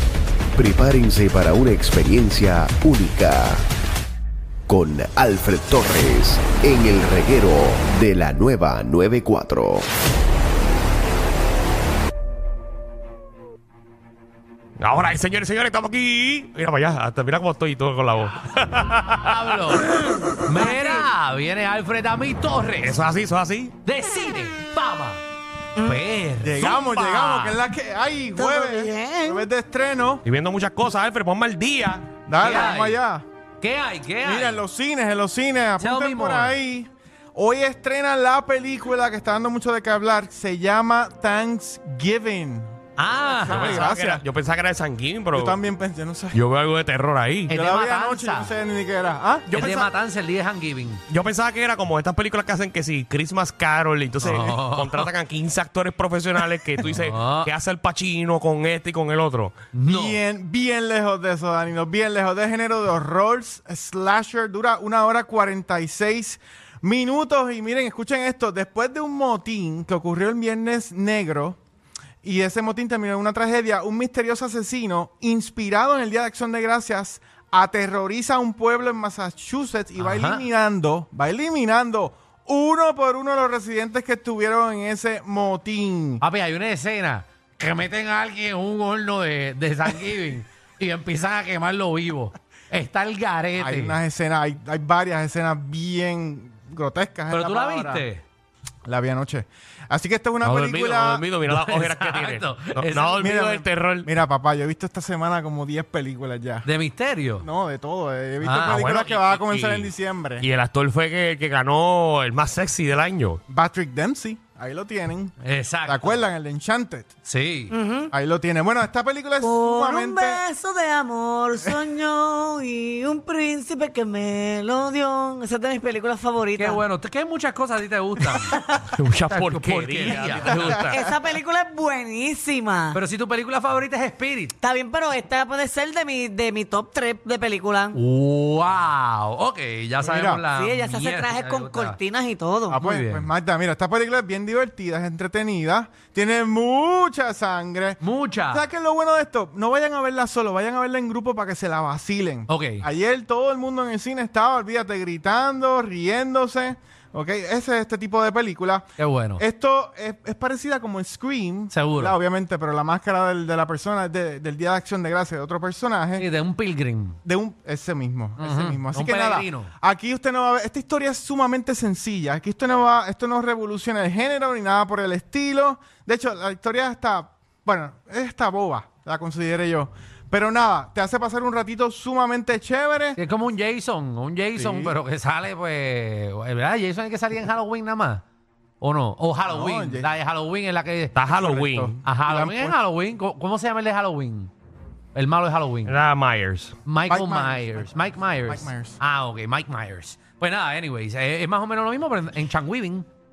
Prepárense para una experiencia única con Alfred Torres en el reguero de la nueva 94. Ahora, eh, señores, señores, estamos aquí. Mira para allá, hasta mira cómo estoy y todo con la voz. Pablo. Mira, viene Alfred Ami Torres. Eso es así, eso es así. De cine, fama. Per. Llegamos, zumba. llegamos, que es la que hay, jueves. Jueves de estreno. Y viendo muchas cosas, Alfred, ponme al día. Dale, ¿Qué hay? vamos allá. ¿Qué hay? ¿Qué hay? Mira, en los cines, en los cines, me apunten por more. ahí. Hoy estrena la película que está dando mucho de qué hablar. Se llama Thanksgiving. Yo Ajá. Oye, pensaba, que gracias. era, yo pensaba que era de sanguín, pero Yo también pensé, no sé. yo veo algo de terror ahí. Es Yo de la vi anoche, yo matanza. no sé ni qué era. ¿Ah? Yo Yo es de pensaba- matanza el día de Thanksgiving. Yo pensaba que era como estas películas que hacen que si Christmas Carol, y entonces No. contratan a 15 actores profesionales que tú dices No. que hace el pachino con este y con el otro. No. Bien, bien lejos de eso, Danilo. Bien lejos de género de horror. Slasher dura una hora 46 minutos. Y miren, escuchen esto. Después de un motín que ocurrió el viernes negro, y ese motín terminó en una tragedia, un misterioso asesino, inspirado en el Día de Acción de Gracias, aterroriza a un pueblo en Massachusetts y va Ajá. eliminando, va eliminando uno por uno los residentes que estuvieron en ese motín. Papi, hay una escena que meten a alguien en un horno de, de Thanksgiving y empiezan a quemarlo vivo. Está el garete. Hay unas escenas, hay, hay varias escenas bien grotescas. es Pero tú la palabra. viste. La vi anoche. Así que esta es una No ha dormido, no ha película. dormido, mira las ojeras que tiene. Exacto. No, no ha Exacto. dormido Mira, del terror. Mira, papá, yo he visto esta semana como 10 películas ya. De misterio. No, de todo. eh. He visto Ah, películas bueno, que y- van a y- comenzar y- en diciembre. Y el actor fue que, que ganó el más sexy del año. Patrick Dempsey, ahí lo tienen. ¿Te Exacto. acuerdan? El de Enchanted. Sí. Ahí lo tienen. Bueno, esta película es Por un sumamente. beso de amor soñó y un príncipe que me lo dio. Esa es de mis películas favoritas. Qué bueno. Que hay muchas cosas a ti te gustan. Mucha Exacto, porquería. porquería. ¿a ti te gusta? Esa película es buenísima. Pero si tu película favorita es Spirit. Está bien, pero esta puede ser de mi, de mi top 3 de película. ¡Wow! Ok, ya sabemos la. sí, ella se hace mierda trajes que le con gusta. cortinas y todo. Ah, pues, Muy bien. pues, Magda, mira, esta película es bien divertida, es entretenida, tiene mucha sangre. ¿Sabes Muchas. qué es lo bueno de esto? No vayan a verla solo, vayan a verla en grupo para que se la vacilen. Ok. Ayer todo el mundo en el cine estaba, olvídate, gritando, riéndose. Ok, ese es este tipo de película. Qué bueno. Esto es, es parecida como en Scream. Seguro. ¿verdad? Obviamente, pero la máscara del- de la persona, de- del Día de Acción de Gracia de otro personaje. Sí, de un pilgrim. De un, ese mismo, ese Ujú, mismo. Así un que peregrino. nada, aquí usted no va a ver, esta historia es sumamente sencilla, aquí usted no va, esto no revoluciona el género ni nada por el estilo. De hecho, la historia está, bueno, está boba, la consideré yo. Pero nada, te hace pasar un ratito sumamente chévere. Sí, Es como un Jason, un Jason, Sí. pero que sale, pues. ¿Verdad? Jason es que salía en Halloween nada más. ¿O no? O Halloween. No, la de Halloween es la que. Está Halloween. Correcto. A Le Halloween han es puesto- Halloween. ¿Cómo, cómo se llama el de Halloween? El malo de Halloween. Era Myers. Michael Mike Myers, Myers. Mike Myers. Mike Myers. Mike Myers. Ah, ok, Mike Myers. Pues nada, anyways, eh, es, más o menos lo mismo, pero en- en Changweaving.